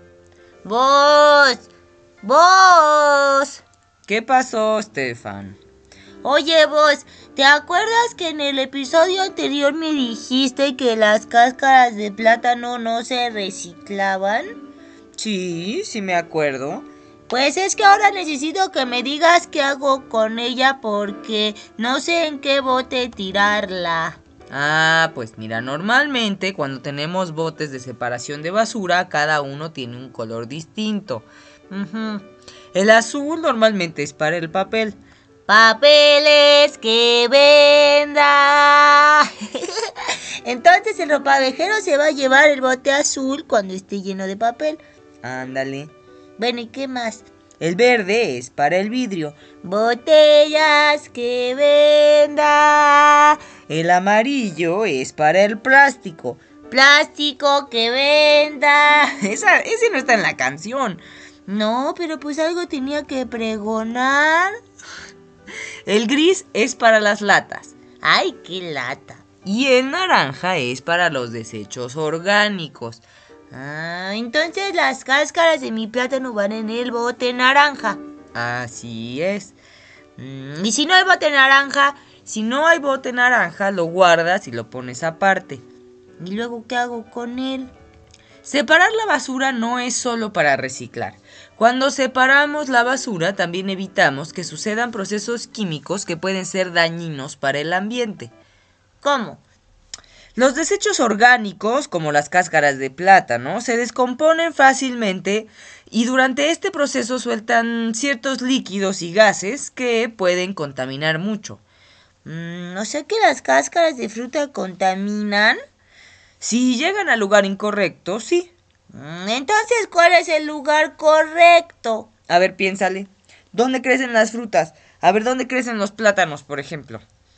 ¡Vos! ¡Vos! ¿Qué pasó, Stefan? Oye, vos, ¿te acuerdas que en el episodio anterior me dijiste que las cáscaras de plátano no se reciclaban? Sí, sí me acuerdo. Pues es que ahora necesito que me digas qué hago con ella porque no sé en qué bote tirarla. Ah, pues mira, normalmente cuando tenemos botes de separación de basura, cada uno tiene un color distinto. Ujú. El azul normalmente es para el papel. Papeles que venda. Entonces el ropavejero se va a llevar el bote azul cuando esté lleno de papel. Ándale. Bueno, ¿y qué más? El verde es para el vidrio. Botellas que venda. El amarillo es para el plástico. Plástico que venda. Esa, ese no está en la canción. No, pero pues algo tenía que pregonar. El gris es para las latas. Ay, qué lata. Y el naranja es para los desechos orgánicos. Ah, entonces las cáscaras de mi plátano van en el bote naranja. Así es. Mm, Y si no hay bote naranja, Si no hay bote naranja, lo guardas y lo pones aparte. ¿y luego qué hago con él? Separar la basura no es solo para reciclar. Cuando separamos la basura también evitamos que sucedan procesos químicos que pueden ser dañinos para el ambiente. ¿Cómo? Los desechos orgánicos, como las cáscaras de plátano, se descomponen fácilmente y durante este proceso sueltan ciertos líquidos y gases que pueden contaminar mucho. Mm, ¿No sé que las cáscaras de fruta contaminan? Si llegan al lugar incorrecto, sí. Mm, Entonces, ¿cuál es el lugar correcto? A ver, piénsale. ¿Dónde crecen las frutas? A ver, ¿dónde crecen los plátanos, por ejemplo?